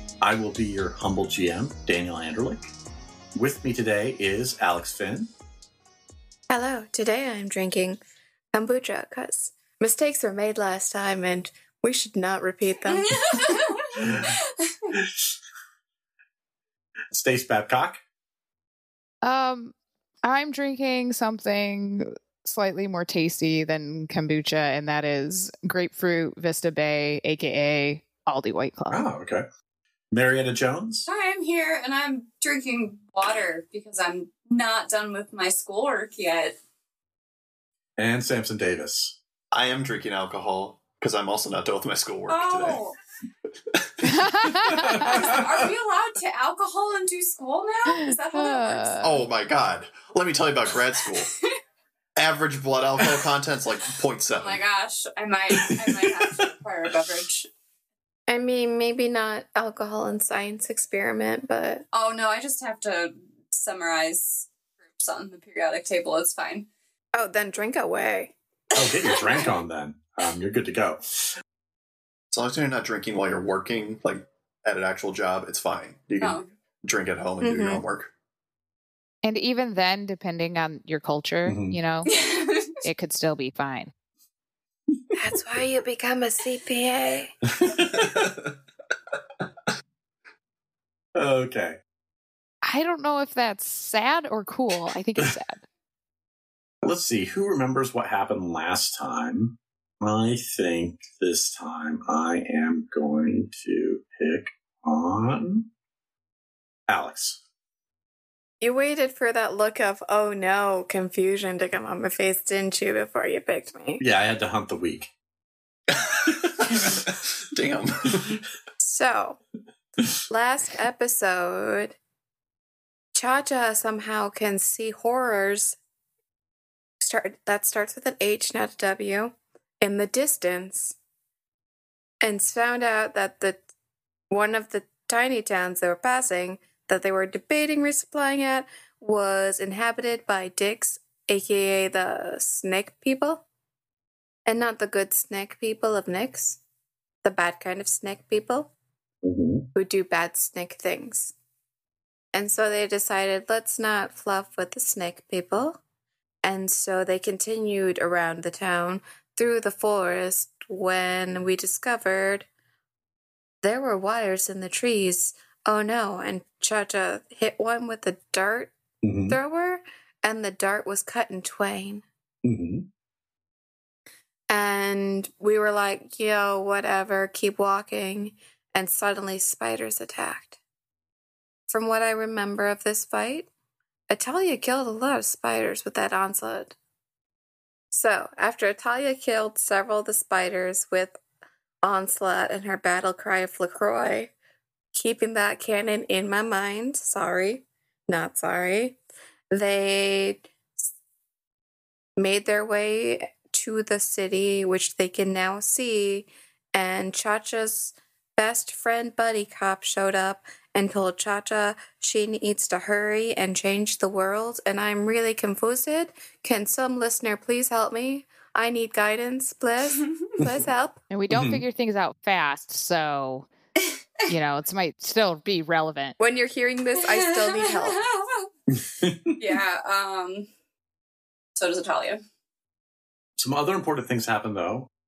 I will be your humble GM, Daniel Anderlich. With me today is Alex Finn. Hello, today I'm drinking kombucha because mistakes were made last time and we should not repeat them. Stace Babcock. Um, I'm drinking something slightly more tasty than kombucha, and that is grapefruit Vista Bay, aka Aldi White Claw. Oh, okay. Marietta Jones. Hi, I'm here and I'm drinking water because I'm not done with my schoolwork yet. And Samson Davis. I am drinking alcohol because I'm also not done with my schoolwork oh. today. Oh, are we allowed to alcohol and do school now? Is that how that works? Oh my god. Let me tell you about grad school. Average blood alcohol content's like 0.7. Oh my gosh, I might, I might have to acquire a beverage. I mean, maybe not alcohol and science experiment, but Oh no, I just have to summarize groups on the periodic table. It's fine. oh, then drink away. Oh, get your drink on then. Um, you're good to go. As long as you're not drinking while you're working, like at an actual job, it's fine. You can Oh, drink at home and do your Mhm. homework. And even then, depending on your culture, Mhm. you know, it could still be fine. That's why you become a CPA. okay. I don't know if that's sad or cool. I think it's sad. Let's see. Who remembers what happened last time? I think this time I am going to pick on Alex. You waited for that look of, oh no, confusion to come on my face, didn't you, before you picked me? Yeah, I had to hunt the week. Damn. So, last episode, Cha Cha somehow can see horrors. Start that starts with an H, not a W, in the distance, and found out that the one of the tiny towns they were passing that they were debating resupplying at was inhabited by dicks, aka the snake people, and not the good snake people of Nyx, the bad kind of snake people Mm-hmm. who do bad snake things. And so they decided, let's not fluff with the snake people. And so they continued around the town through the forest when we discovered there were wires in the trees. Oh no. And Cha Cha hit one with a dart Mm-hmm. thrower, and the dart was cut in twain. Mm-hmm. And we were like, yo, whatever, keep walking. And suddenly spiders attacked. From what I remember of this fight, Atalia killed a lot of spiders with that onslaught. So, after Atalia killed several of the spiders with onslaught and her battle cry of LaCroix, keeping that canon in my mind, sorry, not sorry, they made their way to the city, which they can now see. And Cha Cha's best friend, Buddy Cop, showed up and told Cha Cha she needs to hurry and change the world. And I'm really confused. Can some listener please help me? I need guidance, please. please help. And we don't Mhm. figure things out fast, so you know, it might still be relevant. When you're hearing this, I still need help. yeah. Um. So does Italia. Some other important things happen though.